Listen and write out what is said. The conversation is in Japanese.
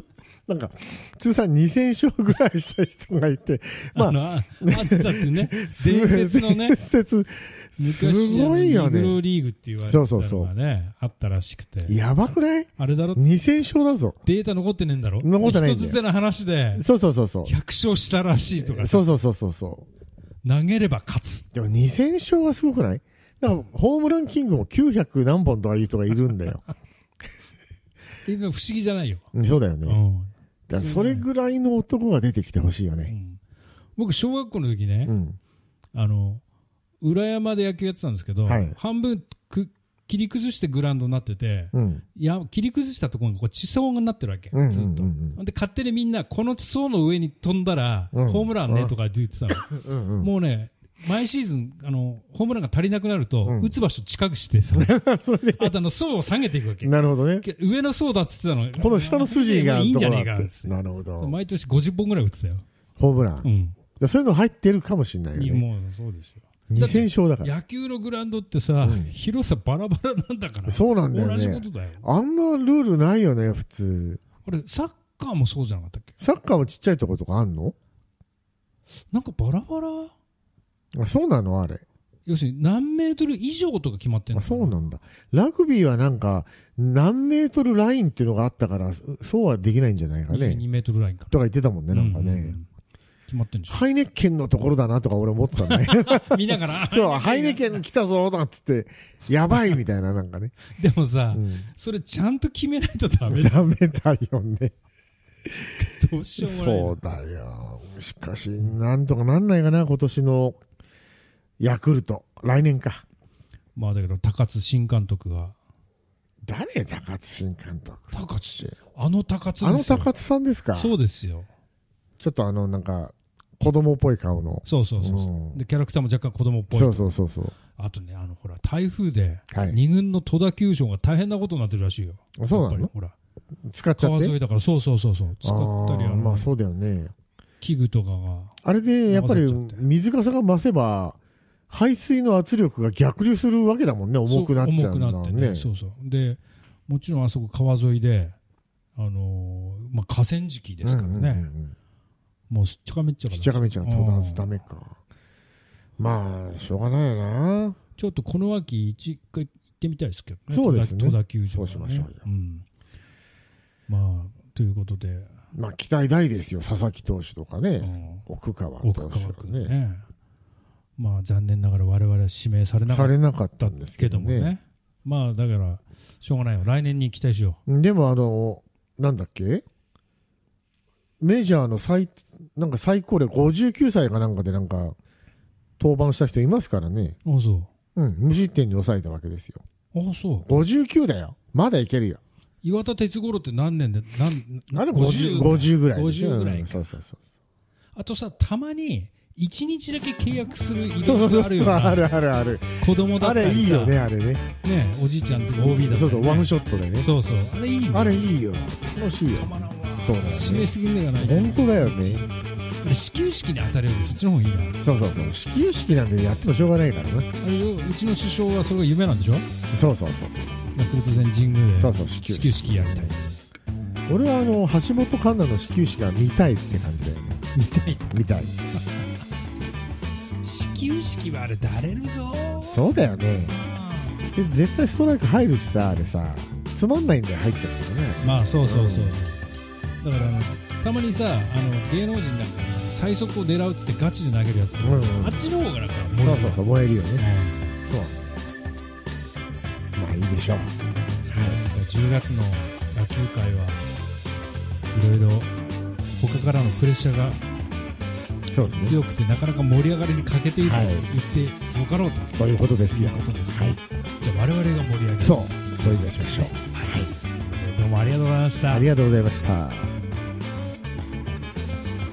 なんか、通算2000勝ぐらいした人がいて、まああの、ああったってね、伝説のね伝、説。すごいよ昔あのニグ。リーグって言われてたのそうそうそうがね、あったらしくて。やばくない？あれだろ ?2000 勝だぞ。データ残ってねえんだろ？残ってないんだよ一つでの話で、そうそうそうそう。100勝したらしいとかさそうそうそうそうそう。投げれば勝つ。でも2000勝はすごくない？だからホームランキングも900何本とかいう人がいるんだよ。え不思議じゃないよ。うんそうだよね。うん。だそれぐらいの男が出てきてほしいよね。うん僕、小学校の時ねう、ん。あの、裏山で野球やってたんですけど、はい半分く切り崩してグラウンドになってて、うん。いや切り崩したところがこう地層になってるわけ、うん。ずっと。で、勝手にみんな、この地層の上に飛んだら、うんホームランねとか言ってたの。うんうん。もうね、毎シーズン、あの、ホームランが足りなくなると、うん打つ場所近くしてさ、あとあの、層を下げていくわけ。なるほどね。上の層だっつってたの。この下の筋がいいんじゃ。ねえかっつってて。なるほど。毎年50本ぐらい打ってたよ。ホームラン。うん。らそういうの入ってるかもしれないよね。もう、そうですよ。2000勝だから。野球のグラウンドってさ、うん広さバラバラなんだから。そうなんだよ同じこね。とだよ。あんなルールないよね、普通。あれ、サッカーもそうじゃなかったっけ？サッカーもちっちゃいとことかあんの？なんかバラバラ？あそうなの？あれ。要するに何メートル以上とか決まってるあのそうなんだ。ラグビーはなんか、何メートルラインっていうのがあったから、そそうはできないんじゃないかね。22メートルラインかとか言ってたもんね、なんかね。うううん決まってるんでしょ？ハイネッケンのところだなとか俺思ってたね。見ながら そう、ハイネッケン来たぞ、なんつって、やばいみたいな、なんかね。でもさ、うんそれちゃんと決めないとダメだダメだよね。どうしようもないそうだよ。しかし、なんとかなんないかな、今年のヤクルト。来年か。まあだけど高津新監督が誰高津新監督高津あの高津あの高津さんですか？そうですよちょっとあの、なんか、子供っぽい顔の。そうそうそうそう。うん。でキャラクターも若干子供っぽいそうそうそうそう。あとねあのほら台風ではい。二軍の戸田球場が大変なことになってるらしいよ。そうなの？ほら。使っちゃって？川沿いだから。そうそうそうそう。使ったりああの、ーまあそうだよね。器具とかが。あれで、やっぱり水かさが増せば、排水の圧力が逆流するわけだもんね。重くなっちゃうんだそう重くなってね。ね。そうそう。でもちろんあそこ川沿いであのーまあ河川敷ですからね、うんうんうんもうしっちゃかめっちゃかだしっちゃかめっちゃかダメか。まあ、しょうがないよな。ちょっとこの秋一回行ってみたいですけどね。そうですね。戸田球場、ね、そうしましょうよ。ん、まあということで、まあ、期待大ですよ。佐々木投手とかうね。ん。奥川投奥手は川君ね。ね。まあ残念ながら我々は指名されなかさっれなかったたんですけけどもね。まあだからしょうがないよ。来年に期待しよでも、あの、なんだっけ？メジャーの最、なんか最高齢59歳かなんかでなんか、登板した人いますからね。うあそううん、無失点に抑えたわけですよ。あそう59だよ。まだいけるよ。岩田哲五郎って何年で何あれ50、50ぐらいでしょ。50ぐらいうんかそうそうそう。あとさたまに1日だけ契約するイベントがあるよなあるあるある。子供だあったりされいいよね、あれね。ねおじいちゃんとか OB だったり、ね、そうそう、ワンショットでね。そうそうあれいいねあれいいよ。楽しいよた。まらんわそうだよね指名してくんねえかな本当だよね。で始球式に当たるよりそっちの方がいいなそうそうそう。始球式なんでやってもしょうがないからな。あれようちの首相はそれが夢なんでしょ？そうそうそう。ヤクルト戦神宮でそうそう始球式始球式やりたい俺はあの、橋本環奈の始球式が見たいって感じだよね。見たい見たい。始球式はあれだれるぞそうだよね。で絶対ストライク入るしさ、あれさ、つまんないんだよ、入っちゃうけどね。まあそうそうそうだからあのたまにさあの芸能人なんか最速を狙うっつってガチで投げるやつ、うんうんあっちの方がなんか燃えるそうそうそう、燃えるよね。うんそう。まあいいでしょう。10月の野球界はいろいろ他からのプレッシャーがそうですね。強くてなかなか盛り上がりに欠けているとはい言ってよかろうとということですよいう。ことですね、はい。じゃあ我々が盛り上げるそう。そういたしましょう。はい、どうもありがとうございましたありがとうございました。